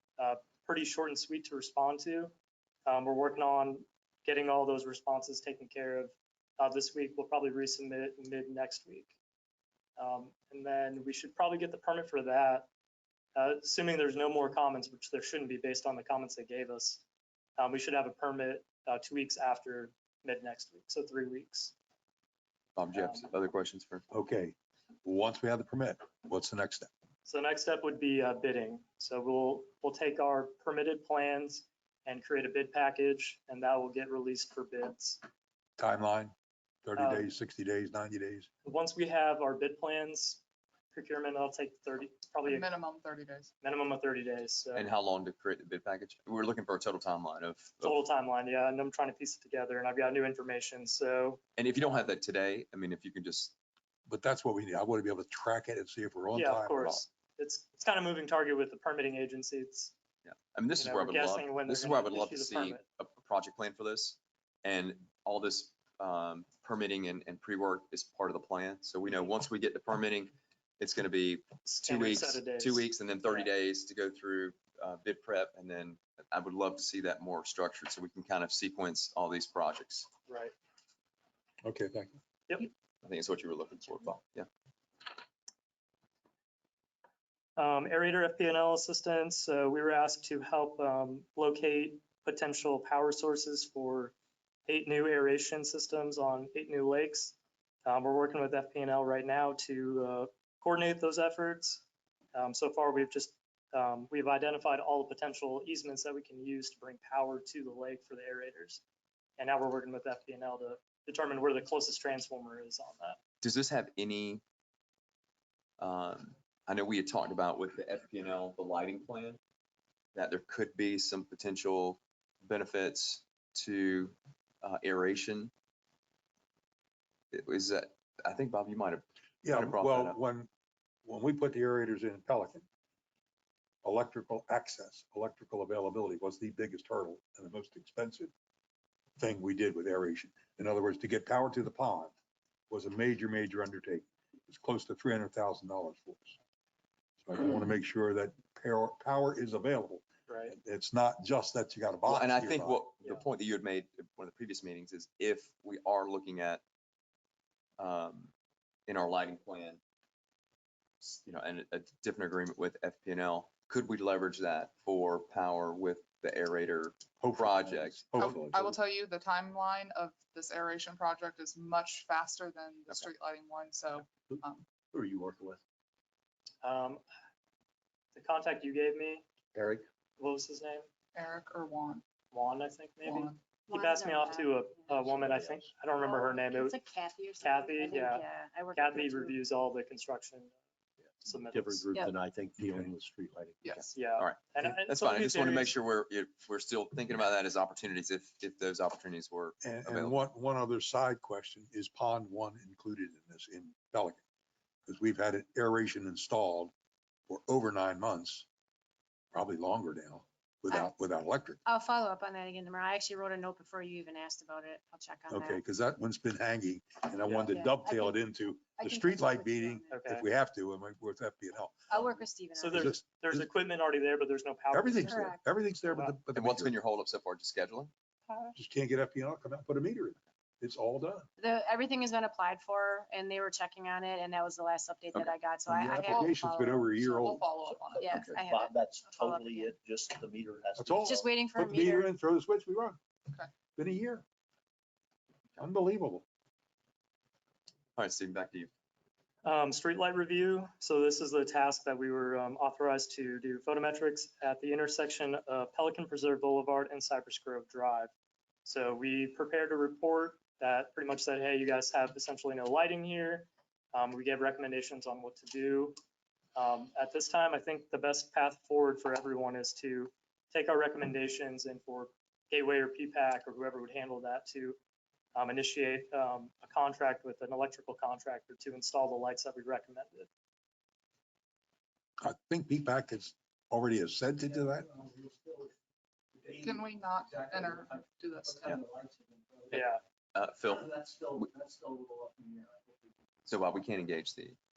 uh, pretty short and sweet to respond to. Um, We're working on getting all those responses taken care of uh, this week. We'll probably resubmit it mid next week. Um, And then we should probably get the permit for that, uh, assuming there's no more comments, which there shouldn't be based on the comments they gave us. Um, We should have a permit uh, two weeks after mid next week, so three weeks. Bob Jeffs, Um, other questions for, Okay, once we have the permit, what's the next step? So the next step would be uh, bidding. So we'll, we'll take our permitted plans and create a bid package, and that will get released for bids. Timeline, Uh, thirty days, sixty days, ninety days? Once we have our bid plans, procurement, that'll take 30, probably a Minimum thirty days. minimum of 30 days. So and how long to create the bid package? We're looking for a total timeline of, of- total timeline, yeah, and I'm trying to piece it together, and I've got new information, so and if you don't have that today, I mean, if you can just, But that's what we need. I want to be able to track it and see if we're on yeah, time. of or not. course. It's, it's kind of moving target with the permitting agency. It's, I mean, this You is know, where I we're would love, guessing when this is they're where I gonna would love to issue the see permit. a a project plan for this. And all this um, permitting and, and pre-work is part of the plan. So we know, Mm-hmm. once we get the permitting, it's going to be it's two standard set weeks, of two days. weeks, and then 30 Yeah. days to go through uh, bid prep. And then I would love to see that more structured so we can kind of sequence all these projects. Right. Okay, thank you. I think that's what you were looking for, Bob. Yeah. um, aerator FPNL assistance. So we were asked to help um, locate potential power sources for eight new aeration systems on eight new lakes. Um, we're working with FPNL right now to uh, coordinate those efforts. Um, so far, we've just um, we've identified all the potential easements that we can use to bring power to the lake for the aerators, and now we're working with FPNL to determine where the closest transformer is on that. Does this have any, um, I know we had talked about with the FPNL, the lighting plan, that there could be some potential benefits to uh, aeration. It was that, I think, Bob, you might have, Yeah, Kinda brought that well, up. when, when we put the aerators in Pelican, electrical access, electrical availability was the biggest hurdle and the most expensive thing we did with aeration. In other words, to get power to the pond was a major, major undertaking. It's close to three hundred thousand dollars for us. So I want Hmm. to make sure that power, power is available. Right. It's not just that you got a well, box. and I nearby. think what, the Yeah. point that you had made at one of the previous meetings is if we are looking at, um, in our lighting plan, s- you know, and a a different agreement with FPNL, could we leverage that for power with the aerator Hopefully. project. I- Hopefully. Oh, I will tell you, the timeline of this aeration project is much faster than the Okay. street lighting one, so um, Who are you working with? Um, the contact you gave me, Eric? what was his name? Eric or Juan. Juan, I think maybe. Juan. He Juan passed me off Zamora. to a, a woman, I think, I don't remember her name. It It's was like Kathy or something. Kathy, I think, yeah. I work with her Kathy too. reviews all the construction Different submittals. group Yeah. than I think Okay. dealing with street lighting. Yes. Yeah. All right. And- and That's some fine. I new just want to make theories- sure we're, if we're still thinking about that as opportunities, if, if those opportunities were. And, and available. one, one other side question, is pond one included in this in Pelican? Because we've had it aeration installed for over nine months, probably longer now, without, without electric. I'll follow up on that again tomorrow. I actually wrote a note before you even asked about it. I'll check on that. Okay, because that one's been hanging and I wanted Yeah, to I dovetail it into, I the can catch up streetlight with you on meeting- that. Okay. if we have to, and we- with FPL. I'll work with Steven. So on that. there's, there's equipment already there, but there's no power. Everything's there, Correct. everything's there, but the, but the And what's been meter, your holdup so far, just scheduling? just can't get FPL, to come out, and put a meter in. It's all done. The, everything has been applied for and they were checking on it and that was the last update that I got. So I, I And have. The to application's been follow up. over a year So We'll old. follow up on it. Yeah, I have Bob, it. that's I'll follow up totally again. it, just the meter has to. That's all. be Just solved. waiting for a Put the meter meter. in, throw the switch, we run. Okay. Been a year. Unbelievable. All right, Steve, back to you. Um, streetlight review, so this is the task that we were um, authorized to do photometrics at the intersection of Pelican Preserve Boulevard and Cypress Grove Drive. So we prepared a report that pretty much said, hey, you guys have essentially no lighting here. Um, we gave recommendations on what to do. Um, at this time, I think the best path forward for everyone is to take our recommendations and for Gateway or P-PAC or whoever would handle that to um, initiate um, a contract with an electrical contractor to install the lights that we recommended. I think P-PAC has already assented to that. Can we not enter, do this? Yeah, Uh, Phil, That's still, that's still a little up in the air. I think we can- so Bob, we can't engage the